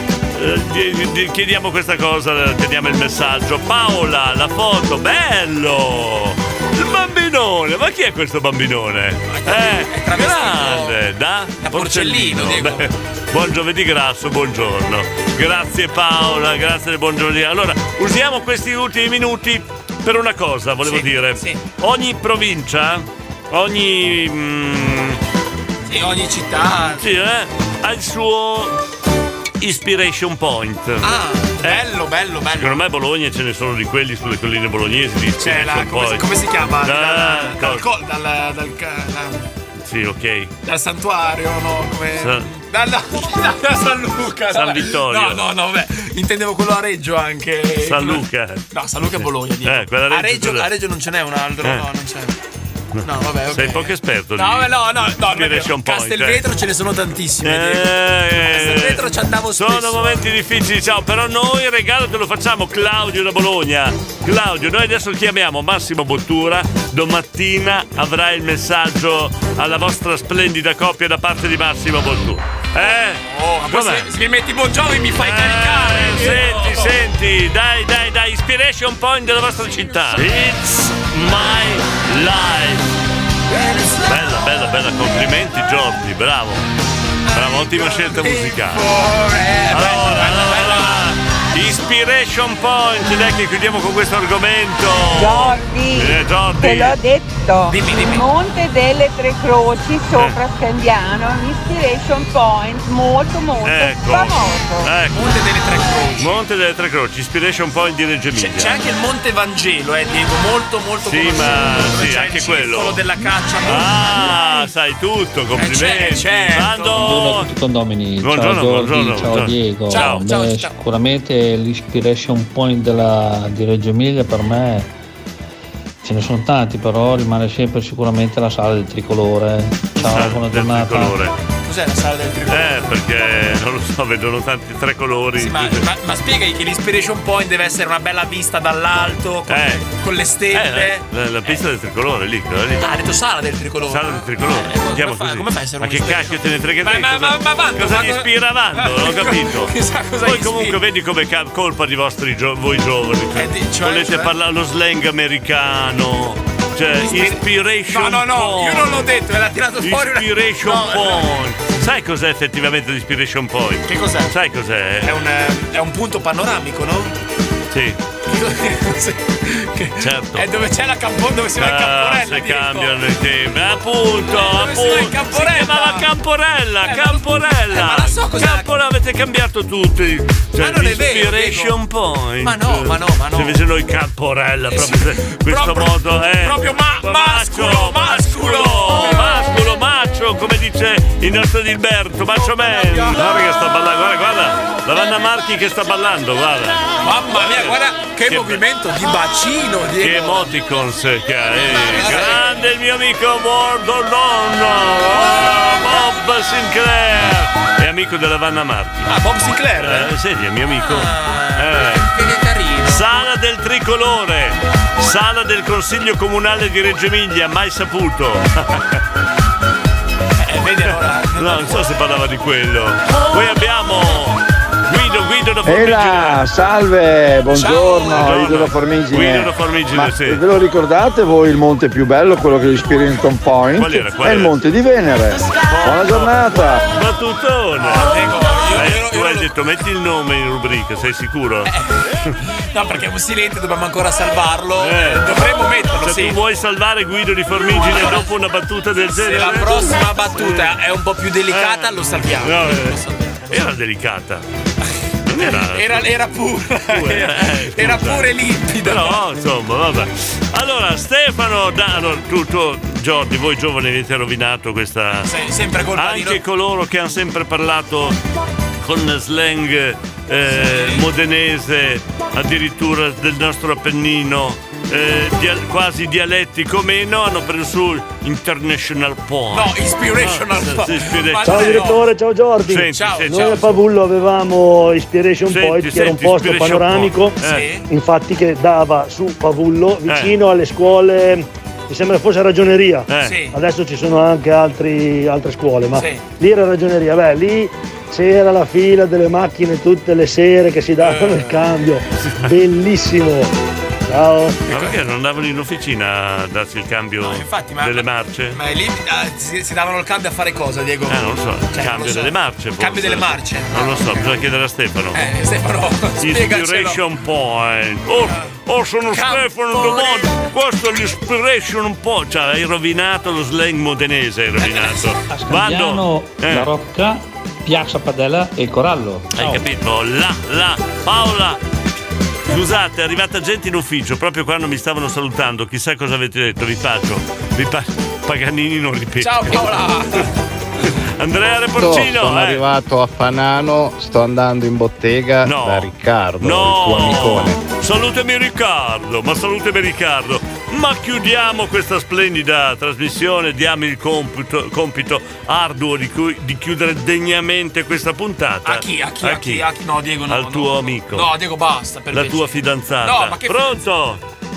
Eh, di- di- Chiediamo questa cosa, teniamo il messaggio. Paola, la foto, bello! Il bambinone, ma chi è questo bambinone? Eh, grande, da, porcellino. Beh, buon giovedì grasso, buongiorno. Grazie Paola, grazie del buon giovedì. Allora, usiamo questi ultimi minuti per una cosa, volevo dire. Ogni provincia, ogni... mm, Sì, ogni città. sì, eh, ha il suo Inspiration Point. Ah, bello, bello, bello. Secondo me a Bologna ce ne sono di quelli sulle colline bolognesi. Di C'è Cioè, la. Inspiration Come, si- Point. come si chiama? Ah, Dal, dal, cosa? col- dal, dal ca- dal- Sì, ok. dal santuario, no? Come. Sa- Da, da- da San Luca. San no, beh. Vittorio. No, no, no, beh, intendevo quello a Reggio anche. San Luca. No, San Luca e Bologna. dico. Eh, quella Reggio a, Reggio, dov'è? a Reggio non ce n'è un altro, Eh. no, non c'è. No, vabbè, ok. Sei poco esperto No, di beh, no, no, no, non è vero. Inspiration Point. eh. Castelvetro ce ne sono tantissime. Diego. Castelvetro ci andavo spesso. Sono momenti difficili, ciao, però noi il regalo te lo facciamo Claudio da Bologna. Claudio, noi adesso chiamiamo Massimo Bottura, domattina avrà il messaggio alla vostra splendida coppia da parte di Massimo Bottura. Eh? Oh, ma poi Com'è? se, se mi metti buongiorno mi fai caricare. Eh, senti, senti, dai, dai, dai, Inspiration Point della vostra città. It's my life. Bella, bella, bella, complimenti Giorgi, bravo. Bravo, ottima scelta musicale. Allora, allora, allora, Inspiration Point, dai che chiudiamo con questo argomento. Jordi, Eh, Jordi. te l'ho detto, Dimmi, dimmi. il Monte delle Tre Croci sopra Eh. Scandiano è un inspiration point molto molto Ecco. famoso. Ecco. Monte delle Tre Croci. Monte delle Tre Croci, Inspiration Point di Reggio Emilia. C'è, c'è anche il Monte Vangelo, eh, Diego, molto molto Sì, conosciuto. ma dove sì, c'è anche il quello. circolo della caccia. Eh, Ah, sai tutto, complimenti. certo. Mando- tutti i condomini. Buongiorno, ciao Jordi, buongiorno, ciao buongiorno. Diego. Ciao, Beh, ciao, Sicuramente l'inspiration point della- di Reggio Emilia per me ce ne sono tanti, però rimane sempre sicuramente la sala del tricolore. Ciao, Sala buona del giornata. tricolore. Cos'è la sala del tricolore? Eh, perché non lo so, vedono tanti tre colori. Sì, ma, ma, ma spiegagli che l'Inspiration Point deve essere una bella vista dall'alto, con, Eh. con le stelle. Eh, la, la pista del tricolore lì, quella lì. Ah, ha detto sala del tricolore. Sala del tricolore. Chiama così. Eh, come fai a essere ma un che esperto? cacchio te ne frega Ma- te? ma- Cosa- ma- ma Vando, cosa ma gli cosa- ispira Vando? Non ho capito. Chissà cosa Poi gli comunque ispira. vedi come ca- colpa di vostri gio- voi giovani. Volete cioè? parlare lo slang americano. Cioè, inspiration. No, no, no, io non l'ho detto, me l'ha tirato fuori una- Inspiration No, point. Sai cos'è effettivamente l'inspiration point? Che cos'è? Sai cos'è? È un, eh, è un punto panoramico, no? Sì. certo. È dove c'è la campone, dove si va in Ah, camporella. se cambiano i temi. Appunto, Dove si va in appunto. camporella? Si chiamava Camporella, Eh, ma- Camporella. eh, ma la so cos'è la- Camporella, avete cambiato tutti. Cioè, Ma non è vero, Inspiration point. Ma no, ma no, ma no. Eh Se invece noi Camporella, proprio se- questo proprio- modo è. proprio ma- masculo, masculo, masculo, macio, come dice il nostro Dilberto, macho man. Guarda che sta ballando, guarda, guarda. La Vanna Marchi che sta ballando, guarda. Mamma mia, guarda che, movimento di bacino, Che Diego. emoticons che ha, eh. Grande il mio amico Mordo Nonno Oh, Bob Sinclair È amico della Vanna Marchi Ah, Bob Sinclair? Eh, sì, è mio amico eh. Ah, Che carino. Sala del Tricolore Sala del Consiglio Comunale di Reggio Emilia Mai saputo Eh, No, non so se parlava di quello Poi abbiamo Guido, Guido da Formigine Ela, Eh, salve, buongiorno, Guido da Formigine. Guido da Formigine, Ma Eh, sì. Ve lo ricordate voi il monte più bello, quello che è l'Inspiration Point? Qual era, qual è il era? monte di Venere. Buona giornata. Ma tutone! Ah, ecco, Eh, tu hai detto metti il nome in rubrica, sei sicuro? Eh. No, perché è un silente, dobbiamo ancora salvarlo. Eh. Dovremmo metterlo, Se sì. tu vuoi salvare Guido di Formigine dopo una battuta del Se genere. la prossima battuta è un po' più delicata, lo salviamo. Eh. No, eh, era delicata. Non era. Era, era pura. Era, era pure limpida. Eh, No, insomma, vabbè. Allora, Stefano, da, allora, tu, tu, Giordi, voi giovani avete rovinato questa. Se- sempre colpa di Anche coloro che hanno sempre parlato con slang eh, modenese, addirittura del nostro Appennino, eh, dia- quasi dialettico meno, hanno preso International Point. No, inspirational Ah, point. sì, inspirational. Ciao direttore, ciao Jordi. Senti, Ciao. senti, Noi ciao. a Pavullo avevamo Diciamo, Inspiration Senti, Point, che era un senti, posto Inspiration panoramico, Point. Eh. infatti che dava su Pavullo, vicino alle scuole, mi sembra fosse ragioneria. Eh. Sì. Adesso ci sono anche altri- altre scuole, ma Sì. lì era ragioneria. Beh, lì c'era la fila delle macchine tutte le sere che si Eh, davano il cambio. Bellissimo. Ciao. Ma perché non andavano in officina a darsi il cambio delle marce? Ma lì ah, si, si davano il cambio a fare cosa, Diego? Eh, non lo so, il Cioè, non cambio lo so. delle marce. forse. Cambio delle marce. Non lo so, bisogna chiedere a Stefano. Eh, Stefano, spiegacelo. Inspiration Point. Oh, oh, sono Stefano Domon. Questo è l'Inspiration Point. Cioè, hai rovinato lo slang modenese, hai rovinato. Scandiano, Vado. Eh, La Rocca, Piazza Padella e il Corallo. hai capito? La, la, Paola. Scusate, è arrivata gente in ufficio proprio quando mi stavano salutando. Chissà cosa avete detto, vi faccio. Vi pa- Paganini non ripete. Ciao Paola! Andrea Sto- sono Reporcino, eh. arrivato a Fanano, sto andando in bottega da Riccardo, il tuo amicone. Salutami Riccardo, ma salutami Riccardo. Ma chiudiamo questa splendida trasmissione, diamo il compito, compito arduo di, cui- di chiudere degnamente questa puntata. A chi? A chi? A chi? A chi? No, Diego, no. Al no, tuo no. amico. No, Diego, basta. per La me. tua fidanzata. No, ma che Pronto?